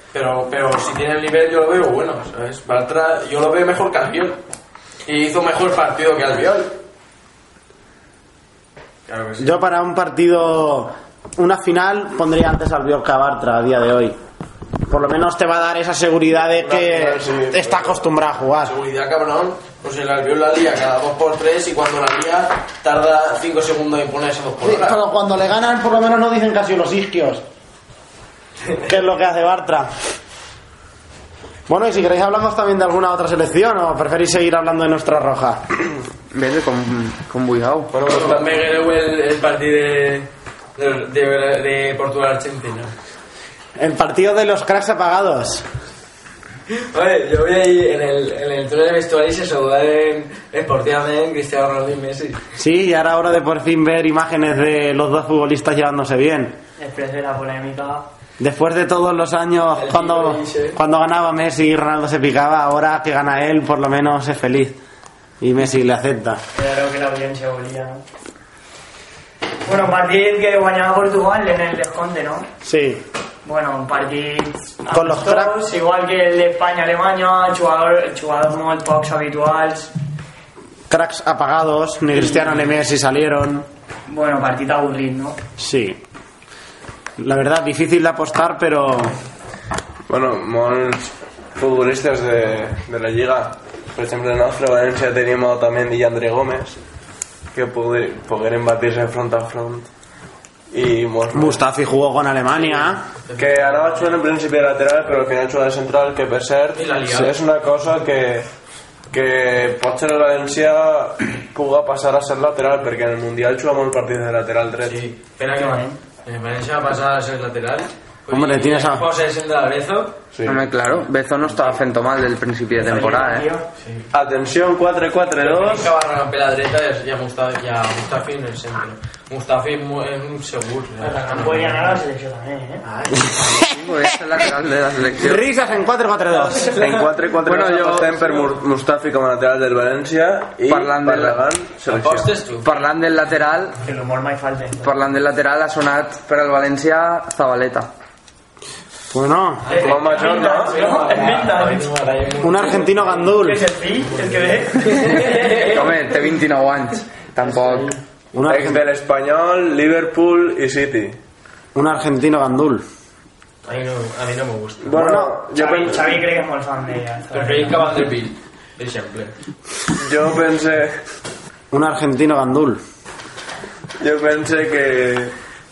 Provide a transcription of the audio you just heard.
Pero, pero si tiene el nivel, yo lo veo bueno, ¿sabes? Bartra, yo lo veo mejor que Albiol. Y hizo mejor partido que Albiol. Claro que sí. Yo para un partido, una final, pondría antes al Biorca Bartra a día de hoy. Por lo menos te va a dar esa seguridad de que final, sí. está acostumbrado a jugar. Seguridad, cabrón. Pues el Albiol la lía cada 2x3 y cuando la lía tarda 5 segundos en ponerse 2 Sí, por hora. pero cuando le ganan, por lo menos no dicen casi los isquios. que es lo que hace Bartra. Bueno, y si queréis hablamos también de alguna otra selección o preferís seguir hablando de nuestra roja. Bé, com, com vulgueu. Bueno, pues, Pero me quedó el, el partido de, de, de, de Portugal-Argentina. El partido de los cracks apagados. Oye, yo vi ahí en el, en el túnel de vestuario y se saludaron esportivamente Cristiano Ronaldo y Messi. Sí, y ahora hora de por fin ver imágenes de los dos futbolistas llevándose bien. Después de la polémica, Después de todos los años El cuando, libro dice- cuando ganaba Messi y Ronaldo se picaba, ahora que gana él por lo menos es feliz. Y Messi le acepta. creo que la audiencia volía, ¿no? Bueno, partit que guanyava Portugal en el desconte, ¿no? Sí. Bueno, un partit Con los amistós, cracks. igual que el d'Espanya-Alemanya, jugador, jugadors molt pocs habituals. Cracks apagados, ni Cristiano ni Messi salieron. Bueno, partit avorrit, no? Sí. La verdad, difícil de apostar, pero bueno, molts futbolistes de, de la Lliga. Per exemple, el nostre València tenim el també Dillandre Gómez, que poder, pogueren batir-se front a front i molt bé. Mustafi jugó con Alemania. que anava jugant en principi de lateral però al final jugava de central que per cert I l'ha liat. és una cosa que que potser el València puga passar a ser lateral perquè en el Mundial juga molt partits de lateral dret Sí, espera que me Valencia pasa a ser lateral. Hombre, tienes a- José es el de Arezo. Sí. Hombre, claro, Bezo no estaba haciendo mal del principio de temporada, ¿eh? Sí. atenció 4-4-2 Acaba de romper la dreta y a Mustafi, y a Mustafi en el centro. Mustafi es un seguro. No podía ganar la selección también, ¿eh? Podría ser lateral de la selección. Risas en 4-4-2. en 4-4-2 Bueno, bueno, jo- apostem per Mur- Mustafi com a lateral del València i Parlant de- Barragán selecció Apostes tú. Parlant del lateral, El humor más falta. parlant del lateral ha sonat per al València Zabaleta. Bueno, com a major no? un argentino ¿Qué gandul. es el fi? ¿El que ve? Home, té 29 anys. Tampoc... Un, argen- ex de l'Espanyol, Liverpool i City un argentino gandul. A mí no, a mí no me gusta. bueno, jo, Xavi, pen Xavi crec que és molt fan d'ella. Preferís que Van der Bill, por ejemplo. jo pensé Un argentino gandul. jo pensé que